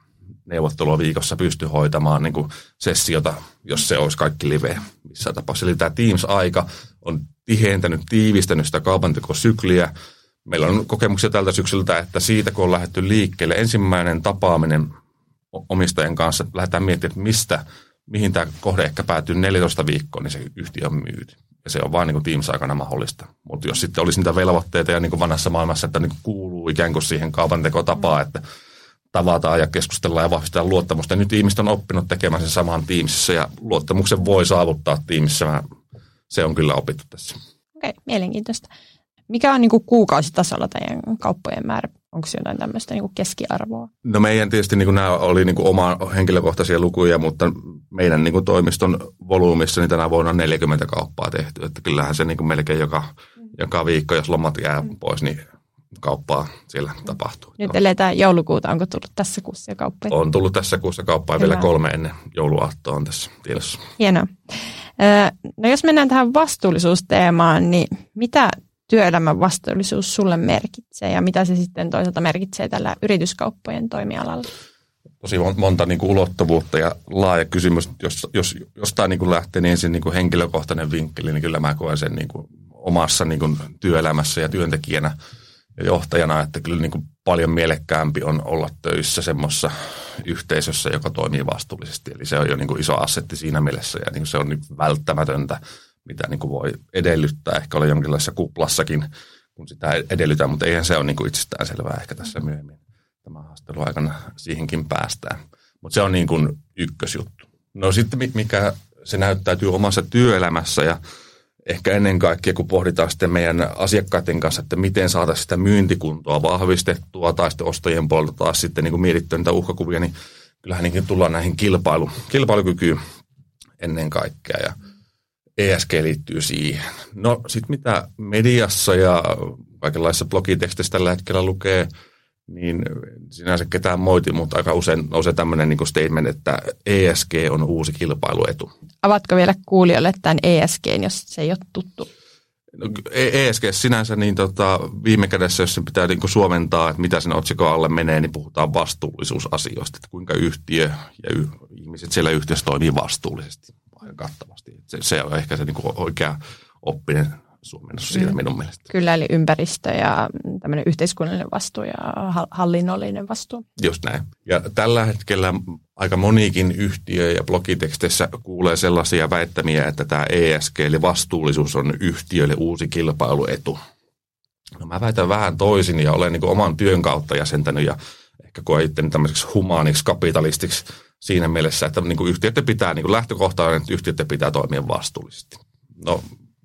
neuvottelua viikossa pysty hoitamaan niin kuin sessiota, jos se olisi kaikki live missä tapauksessa. Eli tämä Teams-aika on tihentänyt, tiivistänyt sitä kaupantekosykliä, Meillä on kokemuksia tältä syksyltä, että siitä kun on lähdetty liikkeelle, ensimmäinen tapaaminen omistajien kanssa, lähdetään miettimään, että mistä, mihin tämä kohde ehkä päätyy 14 viikkoa, niin se yhtiö on myyty. Ja se on vain niin Teams-aikana mahdollista. Mutta jos sitten olisi niitä velvoitteita ja niin kuin vanhassa maailmassa, että niin kuin kuuluu ikään kuin siihen kaupantekotapaan, että tavataan ja keskustellaan ja vahvistetaan luottamusta. Ja nyt ihmiset on oppinut tekemään sen saman tiimissä ja luottamuksen voi saavuttaa tiimissä. Se on kyllä opittu tässä. Okei, okay, mielenkiintoista. Mikä on niin kuin kuukausitasolla teidän kauppojen määrä? Onko se jotain tämmöistä niin kuin keskiarvoa? No meidän tietysti niin kuin nämä oli niin kuin oma henkilökohtaisia lukuja, mutta meidän niin kuin toimiston volyymissa niin tänä vuonna on 40 kauppaa tehty. Että kyllähän se niin kuin melkein joka, joka viikko, jos lomat jää mm. pois, niin kauppaa siellä tapahtuu. Nyt eletään joulukuuta. Onko tullut tässä kuussa kauppoja? On tullut tässä kuussa kauppaa vielä kolme ennen jouluaattoa on tässä tiedossa. Hienoa. No jos mennään tähän vastuullisuusteemaan, niin mitä työelämän vastuullisuus sulle merkitsee ja mitä se sitten toisaalta merkitsee tällä yrityskauppojen toimialalla? Tosi monta niin kuin ulottuvuutta ja laaja kysymys. Jos, jos jostain niin kuin lähtee niin ensin niin kuin henkilökohtainen vinkkeli, niin kyllä mä koen sen niin kuin omassa niin kuin työelämässä ja työntekijänä ja johtajana, että kyllä niin kuin paljon mielekkäämpi on olla töissä semmoisessa yhteisössä, joka toimii vastuullisesti. Eli se on jo niin kuin iso assetti siinä mielessä ja niin kuin se on niin välttämätöntä mitä niin kuin voi edellyttää. Ehkä olla jonkinlaisessa kuplassakin, kun sitä edellytään, mutta eihän se ole niin kuin itsestään selvää ehkä tässä myöhemmin. Tämä haastelun aikana siihenkin päästään. Mutta se on niin kuin ykkösjuttu. No sitten mikä se näyttäytyy omassa työelämässä ja ehkä ennen kaikkea, kun pohditaan sitten meidän asiakkaiden kanssa, että miten saataisiin sitä myyntikuntoa vahvistettua tai sitten ostajien puolelta taas sitten niin kuin mietittyä niitä uhkakuvia, niin kyllähän niin tullaan näihin kilpailu, kilpailukykyyn ennen kaikkea. Ja ESG liittyy siihen. No sitten mitä mediassa ja kaikenlaisissa blogiteksteissä tällä hetkellä lukee, niin sinänsä ketään moiti, mutta aika usein nousee tämmöinen niin statement, että ESG on uusi kilpailuetu. Avatko vielä kuulijoille tämän ESG, jos se ei ole tuttu? No, ESG e sinänsä niin tota, viime kädessä, jos se pitää niin suomentaa, että mitä sen otsikon alle menee, niin puhutaan vastuullisuusasioista, että kuinka yhtiö ja y- ihmiset siellä yhtiössä toimii vastuullisesti kattavasti. Se, se on ehkä se niin kuin oikea oppinen suomennus siitä mm. minun mielestä. Kyllä, eli ympäristö ja tämmöinen yhteiskunnallinen vastuu ja hallinnollinen vastuu. Just näin. Ja tällä hetkellä aika monikin yhtiö ja blogiteksteissä kuulee sellaisia väittämiä, että tämä ESG eli vastuullisuus on yhtiöille uusi kilpailuetu. No mä väitän vähän toisin ja olen niin oman työn kautta jäsentänyt ja ehkä koen itteni tämmöiseksi humaaniksi kapitalistiksi siinä mielessä, että niin kuin yhtiöiden pitää, niin kuin lähtökohta että yhtiöiden pitää toimia vastuullisesti. No,